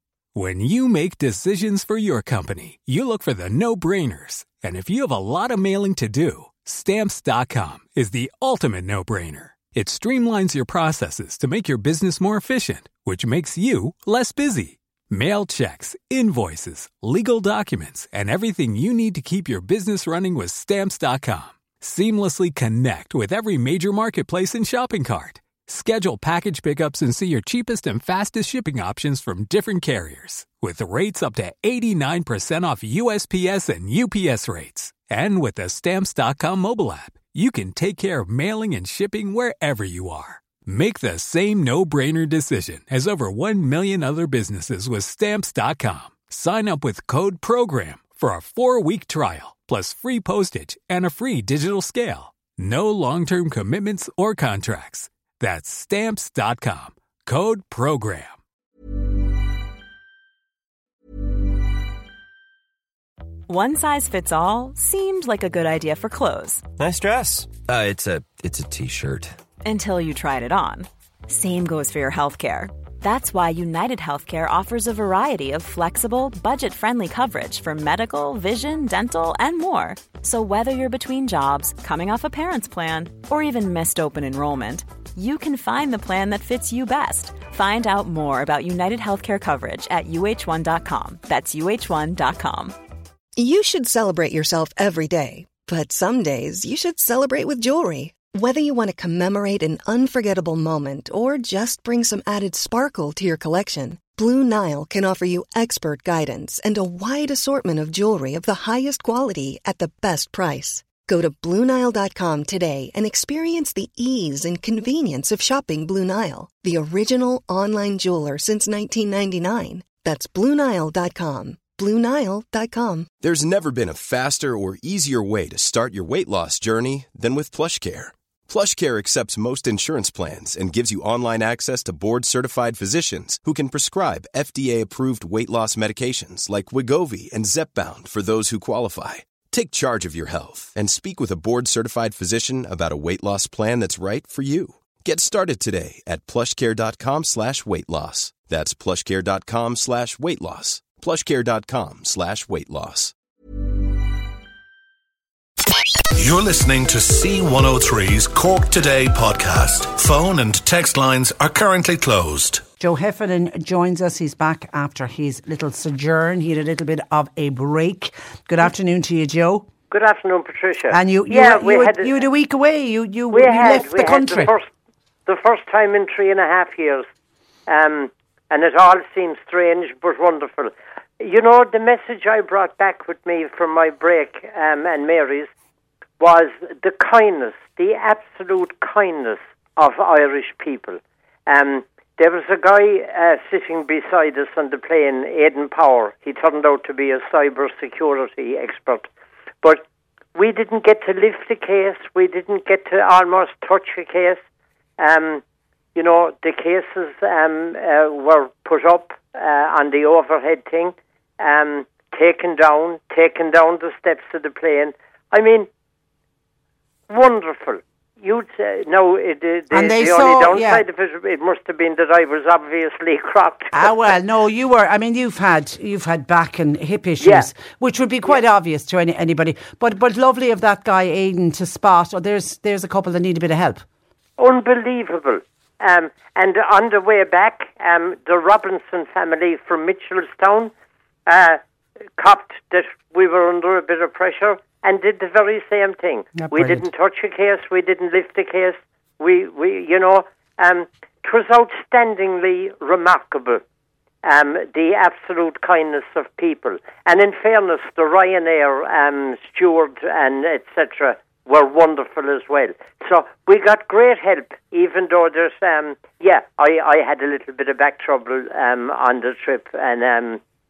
When you make decisions for your company, you look for the no brainers. And if you have a lot of mailing to do, stamps.com is the ultimate no brainer. It streamlines your processes to make your business more efficient, which makes you less busy. Mail checks, invoices, legal documents, and everything you need to keep your business running with stamps.com. Seamlessly connect with every major marketplace and shopping cart. Schedule package pickups and see your cheapest and fastest shipping options from different carriers with rates up to 89% off USPS and UPS rates. And with the stamps.com mobile app, you can take care of mailing and shipping wherever you are. Make the same no-brainer decision as over 1 million other businesses with stamps.com. Sign up with code program for a 4-week trial plus free postage and a free digital scale. No long-term commitments or contracts. That's stamps.com. Code program. One size fits all seemed like a good idea for clothes Nice dress. Uh, it's a it's a t-shirt. until you tried it on. Same goes for your healthcare. That's why United Healthcare offers a variety of flexible, budget friendly coverage for medical, vision, dental, and more. So, whether you're between jobs, coming off a parent's plan, or even missed open enrollment, you can find the plan that fits you best. Find out more about United Healthcare coverage at uhone.com. That's uhone.com. You should celebrate yourself every day, but some days you should celebrate with jewelry. Whether you want to commemorate an unforgettable moment or just bring some added sparkle to your collection, Blue Nile can offer you expert guidance and a wide assortment of jewelry of the highest quality at the best price. Go to BlueNile.com today and experience the ease and convenience of shopping Blue Nile, the original online jeweler since 1999. That's BlueNile.com. BlueNile.com. There's never been a faster or easier way to start your weight loss journey than with PlushCare. PlushCare accepts most insurance plans and gives you online access to board-certified physicians who can prescribe FDA-approved weight loss medications like Wegovy and Zepbound for those who qualify. Take charge of your health and speak with a board-certified physician about a weight loss plan that's right for you. Get started today at plushcare.com slash weight loss. That's plushcare.com slash weight loss. plushcare.com slash weight loss. You're listening to C103's Cork Today podcast. Phone and text lines are currently closed. Joe Heffernan joins us. He's back after his little sojourn. He had a little bit of a break. Good afternoon to you, Joe. Good afternoon, Patricia. And you, you, yeah, were, we you, had had, you had a week away. You, you, we you had, left we the country. the first, the first time in three and a half years, um, and it all seems strange but wonderful. You know, the message I brought back with me from my break um, and Mary's was the kindness, the absolute kindness of Irish people. Um, there was a guy uh, sitting beside us on the plane, Aidan Power. He turned out to be a cyber security expert. But we didn't get to lift a case. We didn't get to almost touch a case. Um, you know, the cases um, uh, were put up uh, on the overhead thing, um, taken down, taken down the steps of the plane. I mean, wonderful. You'd say no. It, the, And they the saw- only yeah. downside of it, it must have been that I was obviously crocked. Ah well, no, you were. I mean, you've had you've had back and hip issues, Yeah. which would be quite obvious to any, anybody. But but lovely of that guy Aidan to spot. Oh, there's there's a couple that need a bit of help. unbelievable. Um, and on the way back, um, the Robinson family from Mitchellstown uh, copped that we were under a bit of pressure and did the very same thing. Yeah, we didn't touch a case, we didn't lift a case. We, we you know, um, it was outstandingly remarkable. Um, the absolute kindness of people, and in fairness, the Ryanair um, steward and etc. were wonderful as well. So we got great help, even though there's, um, yeah, I, I had a little bit of back trouble um, on the trip, and um,